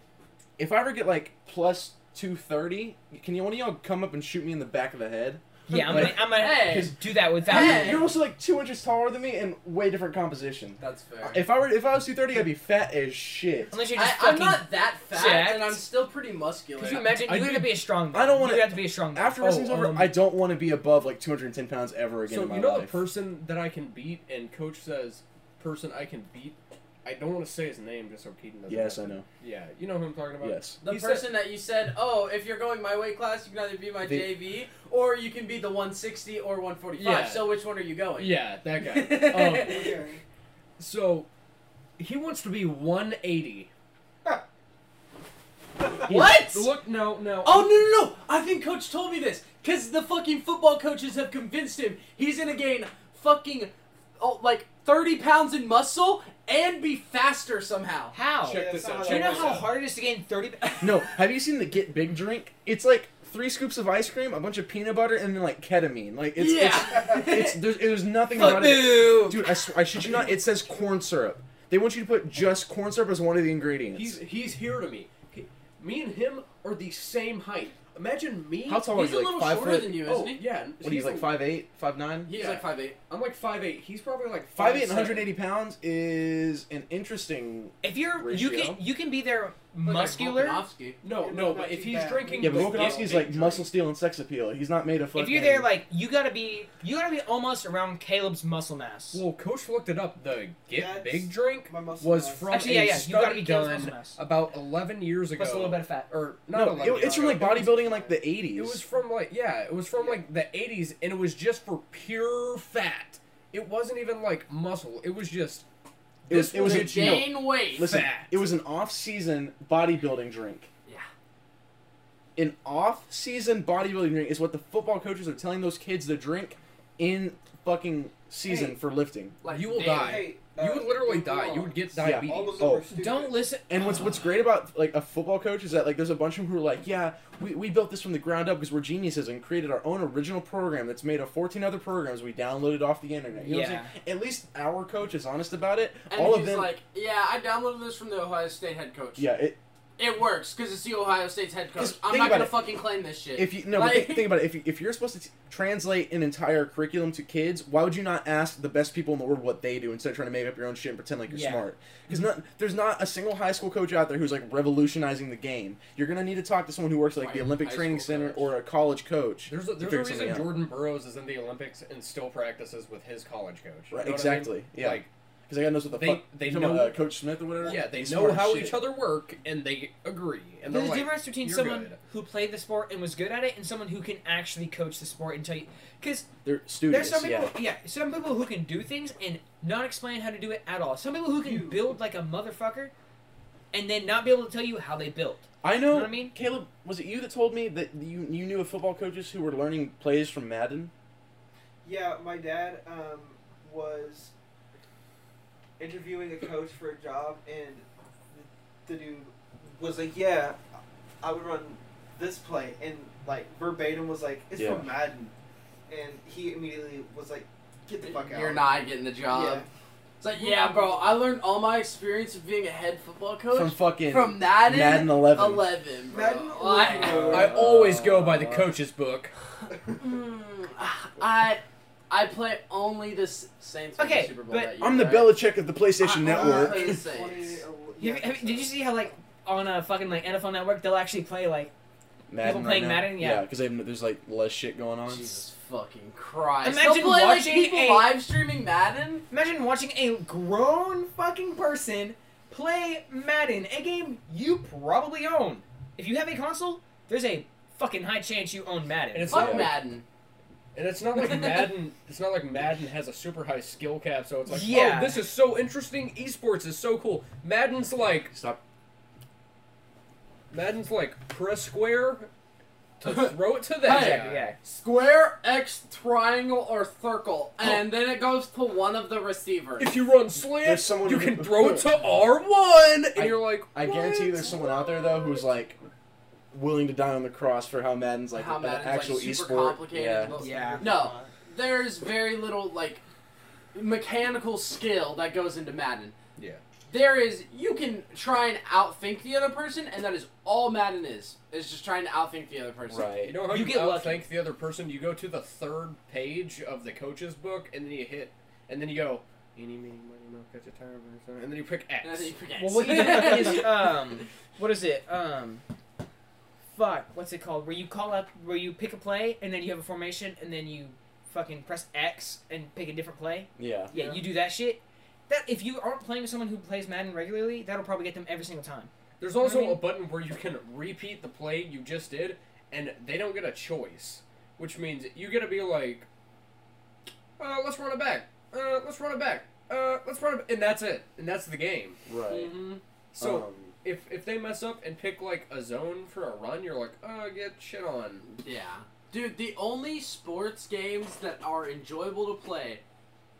if I ever get like plus two thirty, can you one of y'all come up and shoot me in the back of the head? Yeah, I'm gonna, I'm gonna Hey. just do that without. Hey. You're also like two inches taller than me and way different composition. That's fair. If I were, if I was two thirty, I'd be fat as shit. Unless you're I, just I'm fucking. not that fat, jacked. and I'm still pretty muscular. could you imagine? I you have do- to be a strong. I don't wanna- to. You have to be a strong. man. After wrestling's Oh, over, um, I don't want to be above like two hundred and ten pounds ever again So in my you know the life. person that I can beat, and coach says, "Person I can beat." I don't want to say his name just so Keaton doesn't. yes, I have to- know. Yeah, you know who I'm talking about. Yes. The He said- person that you said, oh, if you're going my weight class, you can either be my The- JV or you can be the 160 or 145. Yeah. So which one are you going? Yeah, that guy. um, Oh. Okay. so he wants to be 180. He's- What? Look, no, no. Oh no no no! I think Coach told me this because the fucking football coaches have convinced him he's gonna gain fucking oh, like 30 pounds in muscle and be faster somehow. How? Check Check Yeah, this this out, out. somehow Do you check know this how hard it is to gain thirty? No. Have you seen the Get Big drink? It's like three scoops of ice cream, a bunch of peanut butter, and then like ketamine. Like it's yeah. it's, it's there's, there's nothing Fuck about it. you. Dude, I, sw- I shit you not. It says corn syrup. They want you to put just corn syrup as one of the ingredients. He's he's here to me. He- Me and him are the same height. Imagine me. How tall are he's you? a Like little five shorter foot? than you, Oh, isn't he? yeah. What are you like five eight, five nine? He's yeah. like 5'8. I'm like five eight. He's probably like Five eight and 5'7". 180 pounds is an interesting. If you're you Ratio. can you can be their Look like muscular. Volkanovski. No, Yeah, no, not but if too he's bad. drinking, Yeah, but the Volkanovski's big like drink- muscle steel and sex appeal. He's not made of fucking. if you're there, like you gotta be you gotta be almost around Caleb's muscle mass. Well, Coach looked it up. The get That's- big drink My muscle was mass. from Actually, a yeah, yeah, you gotta study be Caleb's muscle done mass. about eleven years ago. Plus a little bit of fat. or not no, 11 it, years it's from like ago. bodybuilding in like the 80s. It was from like yeah, it was from like the eighties, and it was just for pure fat. It wasn't even like muscle. It was just. It was- this it was a a gen- Gain weight. Listen, fat. it was an off-season bodybuilding drink. Yeah. An off-season bodybuilding drink is what the football coaches are telling those kids to drink in fucking season Hey. for lifting. Like, you will damn. die. Hey, you uh, would literally don't die. wrong. You would get Yeah. diabetes. All of them Oh. are stupid. Don't listen. And what's what's great about like a football coach is that like there's a bunch of them who are like, yeah, we, we built this from the ground up because we're geniuses and created our own original program that's made of 14 other programs we downloaded off the internet. You know what Yeah. I'm saying? At least our coach is honest about it. And All he's of them. like, yeah, I downloaded this from the Ohio State head coach. yeah, it, It works because it's the Ohio State's head 'Cause coach. I'm think not about gonna it. fucking claim this shit. If you no, but Like- think, think about it. If, you, if you're supposed to t- translate an entire curriculum to kids, why would you not ask the best people in the world what they do instead of trying to make up your own shit and pretend like you're Yeah. smart? Because not there's not a single high school coach out there who's like revolutionizing the game. You're gonna need to talk to someone who works at, like Why the a Olympic high Training school Center coach? or a college coach. There's a, to there's a figure something reason out. Jordan Burroughs is in the Olympics and still practices with his college coach. Right, You know what I mean? exactly. Yeah. Like, Because I got knows what the They- fuck they you talking about, know- uh, Coach Smith or whatever. yeah, they He's know smart as how shit. each other work and they agree. And There's they're a like, difference between "You're someone good." who played the sport and was good at it and someone who can actually coach the sport and tell you. Because They're there's students. some people, yeah. yeah. some people who can do things and not explain how to do it at all. Some people who can You. build like a motherfucker, and then not be able to tell you how they built. I know. You know what I mean? Caleb, was it you that told me that you you knew of football coaches who were learning plays from Madden? Yeah, my dad um, was interviewing a coach for a job, and the dude was like, "Yeah, I would run this play," and like verbatim was like, "It's Yeah. from Madden," and he immediately was like, "Get the fuck out!" You're not getting the job. Yeah. It's like, yeah, bro, I learned all my experience of being a head football from coach fucking from, Madden, Madden 11. 11, bro. Madden Like, 11. I always go by the coach's book. mm, I, I play only the S- Saints won Okay, the Super Bowl but that year, I'm the right? Belichick of the PlayStation I- Network. I- uh, You- have- did you see how like on a fucking like NFL Network they'll actually play like People playing Madden, yeah. because there's like less shit going on. Jesus fucking Christ. Imagine They'll play, like, watching people a- live streaming Madden. imagine watching a grown fucking person play Madden, a game you probably own. If you have a console, there's a fucking high chance you own Madden. And it's Fuck Yeah. Madden. And it's not like Madden. It's not like Madden has a super high skill cap, so it's like, Yeah. oh, this is so interesting. Esports is so cool. Madden's like, Stop. Madden's like press square to throw it to them. Yeah, Yeah, yeah. yeah. Square, X, triangle, or circle, Oh. and then it goes to one of the receivers. If you run There's slant, someone you who- can throw it to R one, and I- you're like, I guarantee you, "What?" there's someone out there though who's like willing to die on the cross for how Madden's like How an Madden's, like, actual super e-sport. complicated. Yeah. Well, Yeah. No, there's very little like mechanical skill that goes into Madden. Yeah. There is you can try and outthink the other person, and that is all Madden is. Is just trying to outthink the other person. You Right. know how You you, get outthink lucky. the other person? You go to the third page of the coach's book, and then you hit, and then you go, "Eeny, meeny, miny, moe, catch a tire, burn, burn," and then you pick X. And then he forgets. Well, what you do is uh, um, what is it? Um, fuck, what's it called? Where you call up, where you pick a play, and then you have a formation, and then you fucking press X and pick a different play. Yeah. Yeah, Yeah. you do that shit. That if you aren't playing with someone who plays Madden regularly, that'll probably get them every single time. There's also I mean- a button where you can repeat the play you just did, and they don't get a choice, which means you gotta be like, uh, "Let's run it back. Uh, let's run it back. Uh, let's run it," and that's it, and that's the game. Right. Mhm. So. um, if if they mess up and pick like a zone for a run, you're like, uh, get shit on. Yeah. Dude, the only sports games that are enjoyable to play